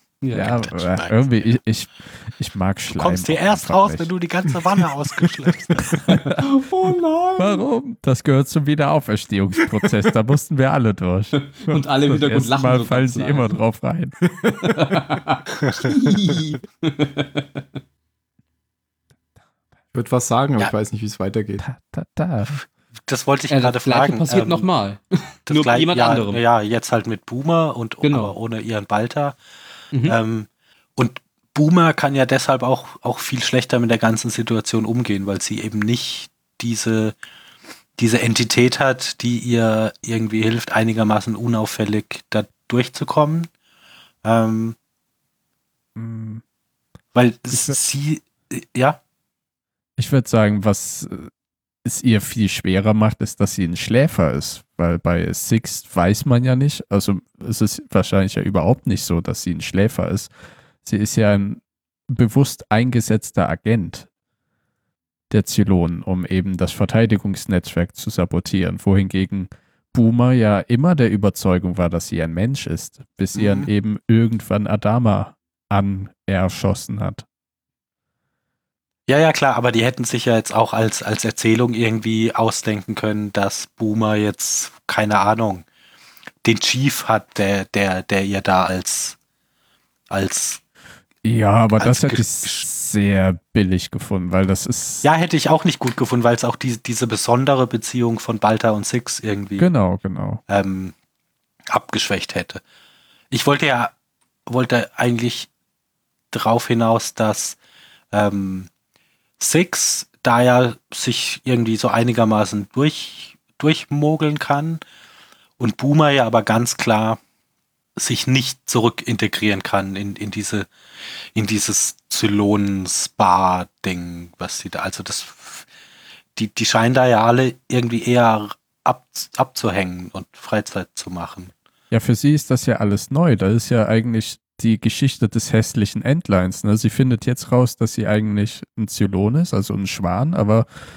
Ja, schmeckt. irgendwie, ich, ich, ich mag Du Schleim. kommst dir erst raus, nicht. wenn du die ganze Wanne ausgeschleppt hast. oh nein! Warum? Das gehört zum Wiederauferstehungsprozess. da mussten wir alle durch. Und alle Hintergrund erste lachen Mal fallen sie immer drauf rein. Ich würde was sagen, aber Ja. ich weiß nicht, wie es weitergeht. Ta, ta, ta. Das wollte ich Äh, gerade das fragen. passiert ähm, nochmal. das nur bei gleich- jemand ja, anderem. Ja, jetzt halt mit Boomer und Genau. aber ohne ihren Balter. Mhm. Ähm, und Boomer kann ja deshalb auch, auch viel schlechter mit der ganzen Situation umgehen, weil sie eben nicht diese, diese Entität hat, die ihr irgendwie hilft, einigermaßen unauffällig da durchzukommen. Ähm, Mm, weil sie, ja, Ich würde sagen, was äh, es ihr viel schwerer macht, ist, dass sie ein Schläfer ist. Weil bei Six weiß man ja nicht, also es ist wahrscheinlich ja überhaupt nicht so, dass sie ein Schläfer ist. Sie ist ja ein bewusst eingesetzter Agent der Zylonen, um eben das Verteidigungsnetzwerk zu sabotieren. Wohingegen Boomer ja immer der Überzeugung war, dass sie ein Mensch ist, bis sie Mhm. dann eben irgendwann Adama anerschossen hat. Ja, ja, klar, aber die hätten sich ja jetzt auch als, als Erzählung irgendwie ausdenken können, dass Boomer jetzt, keine Ahnung, den Chief hat, der, der, der ihr da als, als, Ja, aber das hätte ich sehr billig gefunden, weil das ist. ja, hätte ich auch nicht gut gefunden, weil es auch die, diese besondere Beziehung von Balta und Six irgendwie Genau, genau. ähm, abgeschwächt hätte. Ich wollte ja, wollte eigentlich darauf hinaus, dass ähm, Six da ja sich irgendwie so einigermaßen durch, durchmogeln kann und Boomer ja aber ganz klar sich nicht zurück integrieren kann in, in diese in dieses Zylonen-Spa-Ding, was sie da, also das die, die scheinen da ja alle irgendwie eher ab, abzuhängen und Freizeit zu machen. Ja, für sie ist das ja alles neu. Das ist ja eigentlich die Geschichte des hässlichen Endlines. Ne? Sie findet jetzt raus, dass sie eigentlich ein Zylon ist, also ein Schwan, aber